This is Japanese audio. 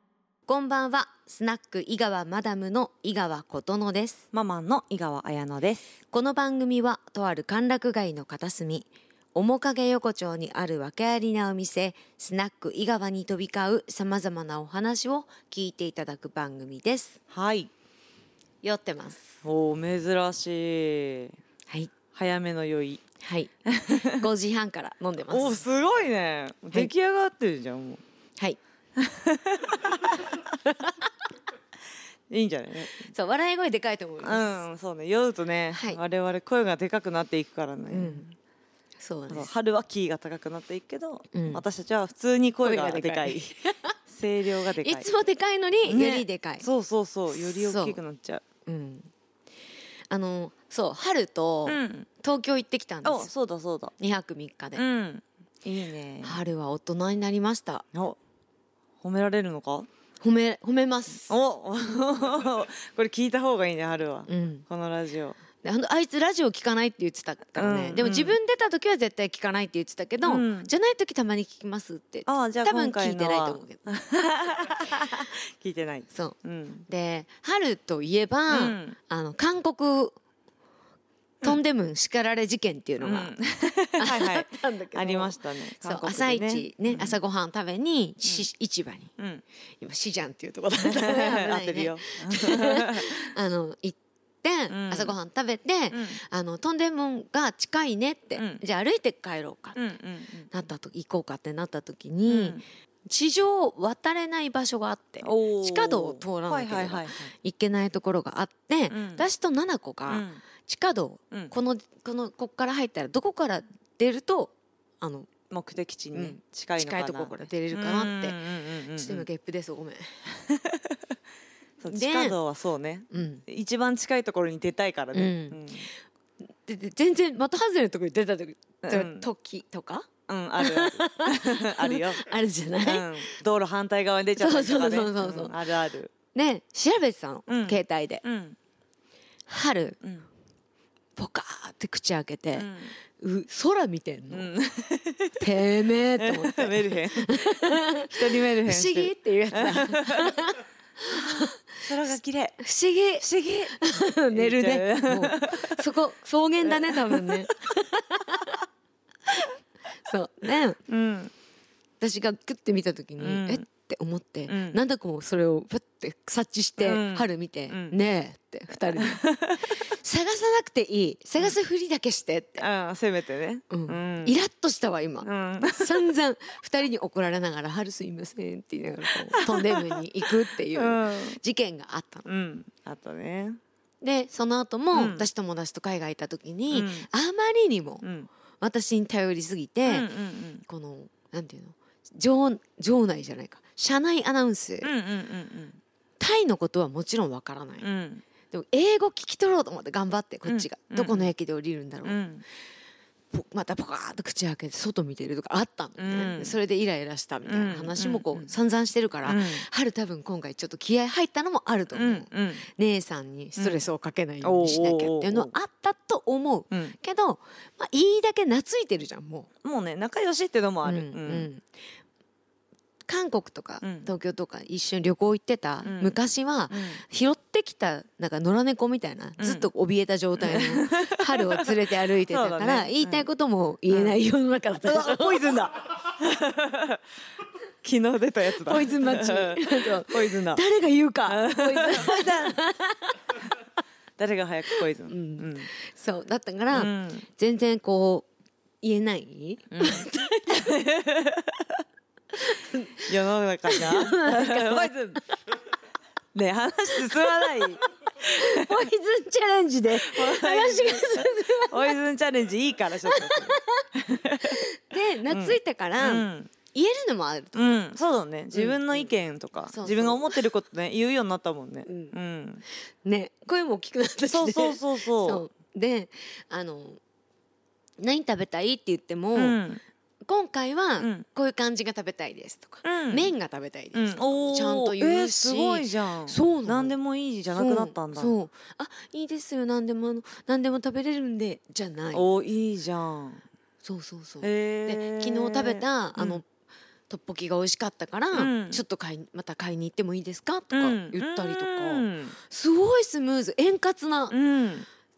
こんばんは。スナック井川マダムの井川琴乃です。ママの井川彩乃ですこの番組はとある歓楽街の片隅、面影横丁にある訳ありなお店、スナック井川に飛び交う様々なお話を聞いていただく番組です。はい酔ってます。おお珍しいはい。早めの酔い はい。5時半から飲んでまおーす。すごいね出来上がってるじゃんもはい。ういいんじゃないねそう、笑い声でかいと思います。うんそうね酔うとね、はい我々声がでかくなっていくからね、うん。そうなんそうです。春はキーが高くなっていくけど、うん私たちは普通に声が声がででかかいい 声量がでかいいつもでかいのに、ねよりでかい。そうそうそうより大きくなっちゃううん。あの、そう、春と、うん東京行ってきたんでおすそうだそうだ2泊3日で、うんいいね春は大人になりましたお褒められるのか褒め褒めますお これ聞いた方がいいね春は、うん、このラジオであのあいつラジオ聞かないって言ってたからね、うんでも自分出た時は絶対聞かないって言ってたけど、うんじゃない時たまに聞きますってああじゃあ多分今聞回いてのないはと思うけど聞いてないそううんで春といえば、うんあの韓国とんでむん叱られ事件っていううのんが、 はいはいたんだけどありましたねそう韓国朝でね一ね、朝ごはん食べに、し市場にうん今市場っていうところだ ったね危ないね 合ってるよあの行って、ん朝ごはん食べて、んあのトンデモンが近いねって、うんじゃあ歩いて帰ろうか、うんうんうんなったと行こうかってなった時うに、ん地上を渡れない場所があっておー地下道を通らなければはいはいはいはいけないところがあって、うん私と奈々子いが地下道、うんうんこのこのこっから入ったらどこから出るとあの目的地にうねん近いのか近な、いところから出れるかなってうんうんうんうんちょっと今ゲップですごめん。そうで地下道はそうねうん、一番近いところに出たいからねうんでで全然的外れのところに出た時,、うん時とかうん、うんあるある あるよ、 あるじゃなうい、ん、道路反対側に出ちゃったりとかねそうそうそうそうそううんあるあるね調べてたの、うん携帯でうん春うんポカーって口開けてう、んう空見てんの、うん てめえと思って メルヘン人にメルヘン不し思て議っていうやつだ 不空が綺麗思議不思議 寝るね寝ちゃうもうそこ草原だね多分 ねそうねうん私がグッて見た時に、うんえって思って、うんなんだかもうそれをプッて察知して、うん春見て、うんねえって二人で 探さなくていい探すふりだけしてって、ああせめてねうんうんイラッとしたわ今、うん散々二人に怒られながら「春すいません」って言いながらこうトンデムに行くっていううん事件があったの。うんあとねでその後うもん私友達と海外行った時に、うんあまりにもうん私に頼りすぎうて、んうんこのなんていうの場場内じゃないか社内アナウンス、うんうんうんタイのことはもちろんわからない、うんうんでも英語聞き取ろうと思って頑張ってこっちが、うんどこの駅で降りるんだろう、うんぽまたポカーッと口開けて外見てるとかあったのね、うんそれでイライラしたみたいな話もうんこうんううん散々してるから、うん春多分今回ちょっと気合入ったのもあると思う、うんうん姉さんにストレスをかけないようにしなきゃっていうのはあったと思ううんけど、まあ、いいだけ懐いてるじゃんもう。もうね仲良しってのもあるううんうんん韓国とかうん東京とか一緒に旅行行ってたうん昔は拾ってきたなんか野良猫みたいなうんずっと怯えた状 態の春を連れて歩いてたかそうだらね言いたいことも言えない世の中だったでしうわょポイズンだ 昨日出たやつだポイズンマ ッチうんポイズンだ 誰が言うかこいつ誰が早くポイズンうんそうだったかうらん全然こう言えない世の中じゃポイズンねえ話進まないポイズンチャレンジで話が進ポイズンチャレンジいいからちょっで懐いたかとらうん言えるのもあるとうんそうだね自分の意見とそかうそう自分が思ってることね言うようになったもんねううんんね声も大きくなったしそうねそうそうそそうであの何食べたいって言っても、ううん今回はうんこういう感じが食べたいですとか、うん麺が食べたいですとか、おーちゃんと言えうーし、すごいじゃんそうなの何でもいいじゃなくなったんだそうそうあいいですよ何でもあの何でも食べれるんでじゃないおいいじゃんそうそうそうへでー昨日食べたあの、うんトッポキが美味しかったから、うんちょっと買いまた買いに行ってもいいですかとかうん言ったりとか、うんすごいスムーズ円滑なうん